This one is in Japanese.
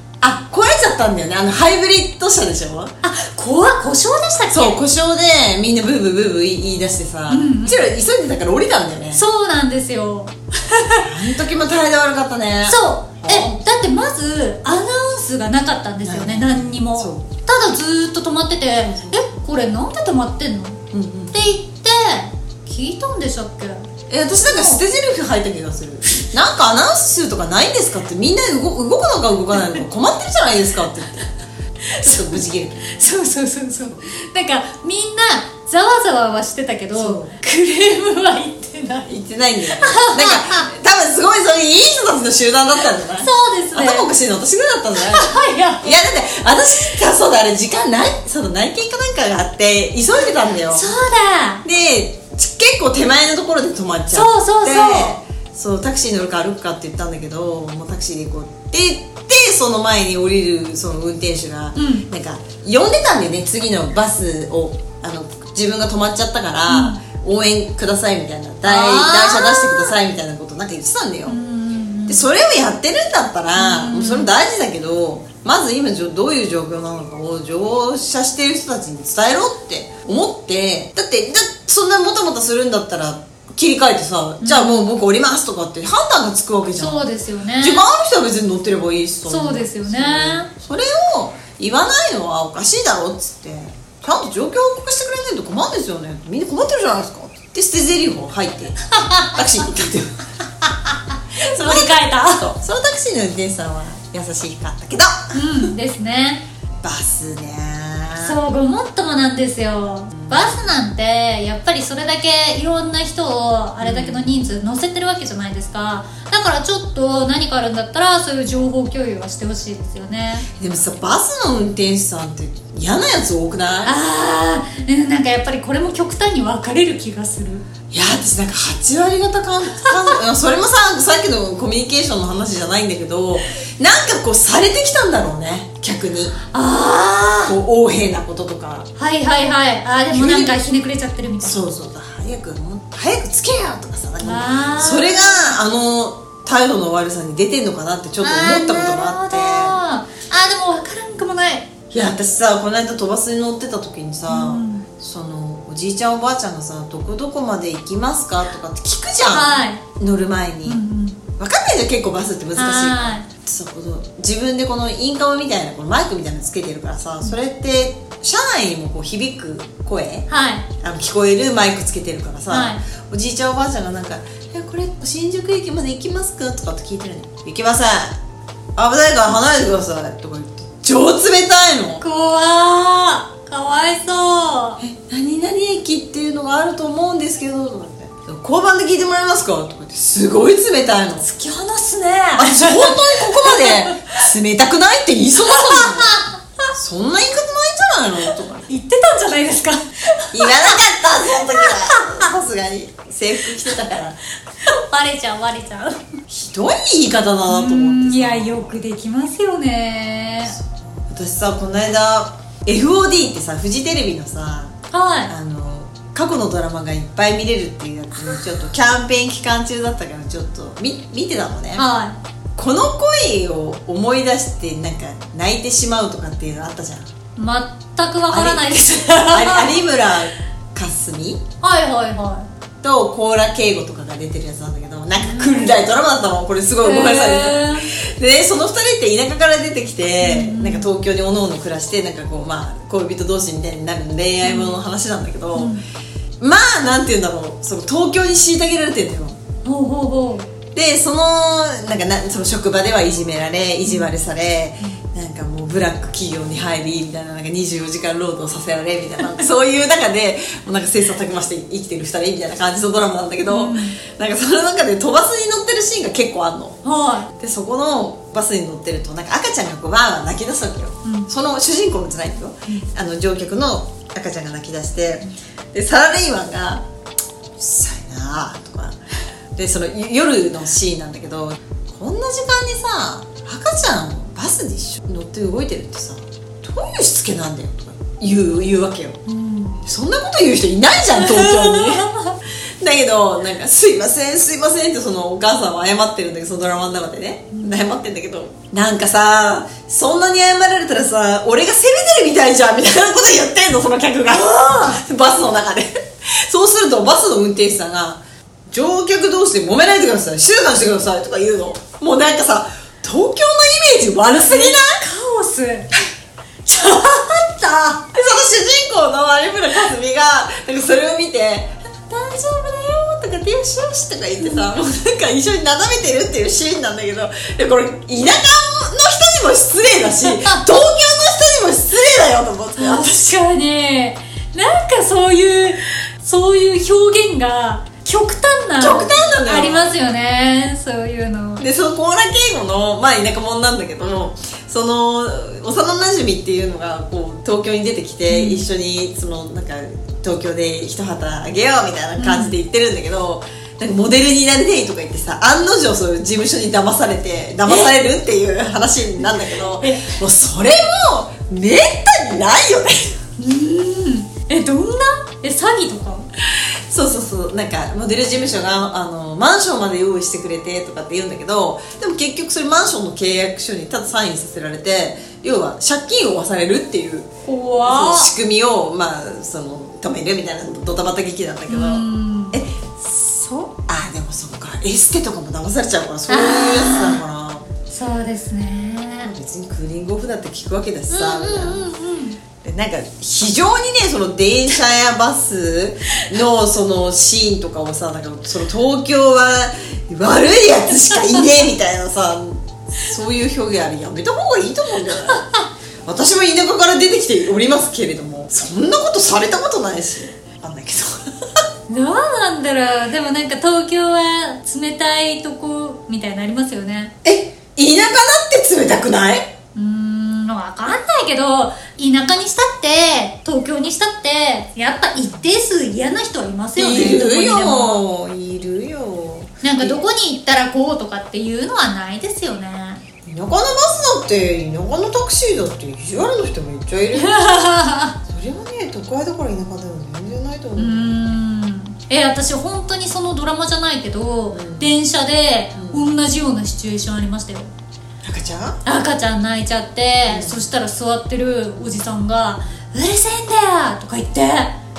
あ壊れちゃったんだよねあのハイブリッド車でしょあこわ故障でしたっけそう故障でみんなブーブーブーブー言い出してさ、うんうんうちら急いでたから降りたんだよねそうなんですよあの時も態度悪かったねそううえだってまずアナウンスがなかったんですよね、うん何にもそただずーっと止まってて「えこれなんで止まってんの?」ってう、うんうん、言って聞いたんでしたっけえ私なんか捨てゼルフ履いた気がするなんかアナウンスするとかないんですかってみんな動動くのか動かないのか困ってるじゃないですかって言ってちょっと無事切れたそうそうそうそうなんかみんなざわざわはしてたけそどうクレームは言ってない言ってないんだよねなんか多分すごいそういういい人たちの集団だったんじゃないそうですね頭おかしいの私ぐらいだったんじゃないはいやいやだって私さそうだあれ時間ないその内見かなんかがあって急いでたんだよそうだでち結構手前のところで止まっちゃってそうそうそうタクシー乗るか歩くかって言ったんだけどもうタクシーで行こうって言ってその前に降りるその運転手が、うんなんか呼んでたんだよね次のバスをあの自分が止まっちゃったから、応援くださいみたいな台台あー車出してくださいみたいなことなんか言ってたんだよ、うんでそれをやってるんだったら、もうそれも大事だけどまず今じょどういう状況なのかを乗車してる人たちに伝えろって思ってだってだそんなもたもたするんだったら切り替えてさ、じゃあもう僕降りますとかって判断がつくわけじゃんそうですよね時間ある人は別に乗ってればいいしさそうですよねそうそれを言わないのはおかしいだろっつってちゃんと状況を報告してくれないと困るんですよねみんな困ってるじゃないですかって捨てゼリフを吐いてタクシーに行ったっていうそこに変えたそうそのタクシーの運転手さんは優しかったけどうんですねバスねそうごもっともなんですよバスなんてやっぱりそれだけいろんな人をあれだけの人数乗せてるわけじゃないですかだからちょっと何かあるんだったらそういう情報共有はしてほしいですよねでもさバスの運転手さんって嫌なやつ多くないあーうんなんかやっぱりこれも極端に分かれる気がするいや私なんか8割方感感じうんそれもささっきのコミュニケーションの話じゃないんだけどなんかこうされてきたんだろうね客にあこう横柄なこととかあはいはいはいあーでもなんかひねくれちゃってるみたいなそうそう早くもっと早くつけよとかさなんあかーそれがあの態度の悪さに出てんのかなってちょっと思ったこともあってあーなるほどあーでも分からんくもないいや私さこの間飛ばすに乗ってた時にさ、うんそのおじいちゃんおばあちゃんがさ「どこどこまで行きますか?」とかって聞くじゃん、はい乗る前に、うんうん分かんないじゃん結構バスって難しいからはいさこの自分でこのインカムみたいなこのマイクみたいなのつけてるからさそれって車内にもこう響く声、はいあの聞こえるマイクつけてるからさ、はいおじいちゃんおばあちゃんがなんか「えこれ新宿駅まで行きますか?」とかって聞いてるの「行きません危ないから離れてください」とか言って超冷たいの怖ーかわいそう「何々駅っていうのがあると思うんですけど」とかって「交番で聞いてもらえますか?」とか言ってすごい冷たいの突き放すね私本当にここまで冷たくないって言いそうだったのそんな言い方ないんじゃないのとか 言ってたんじゃないですか 言わなかったその時はさすがに制服着てたからバレちゃうバレちゃうひどい言い方だなと思っていやよくできますよね私さこの間 FOD ってさフジテレビのさはあの過去のドラマがいっぱい見れるっていうやつにちょっとキャンペーン期間中だったからちょっと見見てたのねいはこの恋を思い出してなんか泣いてしまうとかっていうのあったじゃんい全くわからないですあはれ有村架純いはいはいと高良圭吾とかが出てるやつなんだけどなんか暗いドラマだったもんこれすごいごめんなさいですでねその2人って田舎から出てきて、なんか東京におのおの暮らしてなんかこう、まあ、恋人同士みたいになる恋愛ものの話なんだけど、まあなんて言うんだろうその東京に虐げられてんのよほうほうほうでそのなんかなその職場ではいじめられ意地悪され、なんかもうブラック企業に入りみたいななんか24時間労働させられみたいなそういう中でもうなんか切磋琢磨して生きてる2人みたいな感じのドラマなんだけど、なんかその中で飛ばすに乗ってるシーンが結構あんの。はでそこのバスに乗ってるとなんか赤ちゃんがこうわーわー泣き出すわけよ、その主人公のじゃないよ、あの乗客の赤ちゃんが泣き出してでサラリーマンが「うるさいなあ」とかでそのよ夜のシーンなんだけどこんな時間にさ赤ちゃんバスに一緒に乗って動いてるってさどういうしつけなんだよとか言う言うわけよ、い、うん、そんなこと言う人いないじゃん東京に だけどなんか「すいませんすいません」ってそのお母さんは謝ってるんだけどそのドラマの中でね謝ってんだけどなんかさそんなに謝られたらさ俺が責めてるみたいじゃんみたいなこと言ってんのその客がバスの中でそうするとバスの運転手さんが「乗客同士で揉めないでください静かにしてください」とか言うのもうなんかさ東京のイメージ悪すぎないカオスちょっとその主人公の有村架純がなんかそれを見て「大丈夫だよ」とか「でよしよし」とか言ってさ、もうなんか一緒に斜めてるっていうシーンなんだけどでこれ田舎の人にも失礼 だし東京の人にも失礼だよと思って確かになんかそういうそういう表現が極端な極端なのよありますよねそういうのでそのコーラ敬語の、まあ、田舎者なんだけどその幼なじみっていうのがこう東京に出てきて、一緒にそのなんか東京で一旗あげようみたいな感じで言ってるんだけど、なんかモデルになりたいとか言ってさ案の定そういう事務所に騙されて騙されるっていう話なんだけどもえうそれもめったにないよねえどんなえ詐欺とかそうそうそうなんかモデル事務所があのマンションまで用意してくれてとかって言うんだけどでも結局それマンションの契約書にただサインさせられて要は借金を負わされるっていうそ怖のっ仕組みを、まあ、その止めるみたいなドタバタ劇なんだけどうんえそうあでもそっかエステとかも騙されちゃうからそういうやつなのかなそうですね別にクーリングオフだって聞くわけだしさ、みたいなうんうんうんでなんか非常にねその電車やバスのそのシーンとかをさなんかその東京は悪いやつしかいねえみたいなさそういう表現あれやめた方がいいと思うんだよね私も田舎から出てきておりますけれどもそんなことされたことないしあんだけどど うなんだろうでもなんか東京は冷たいとこみたいになりますよねえ田舎だって冷たくないうーんわかんないけど田舎にしたって東京にしたってやっぱ一定数嫌な人はいますよねいどこるにでもよいるよなんかどこに行ったらこうとかっていうのはないですよね田舎のバスだって田舎のタクシーだって意地悪の人もいっち ゃいるよそれはね都会だから田舎でも全然ないと思うーう、んえ私本当にそのドラマじゃないけど、電車で同じようなシチュエーションありましたよ赤ちゃん赤ちゃん泣いちゃって、そしたら座ってるおじさんが「うるせえんだよ!」とか言って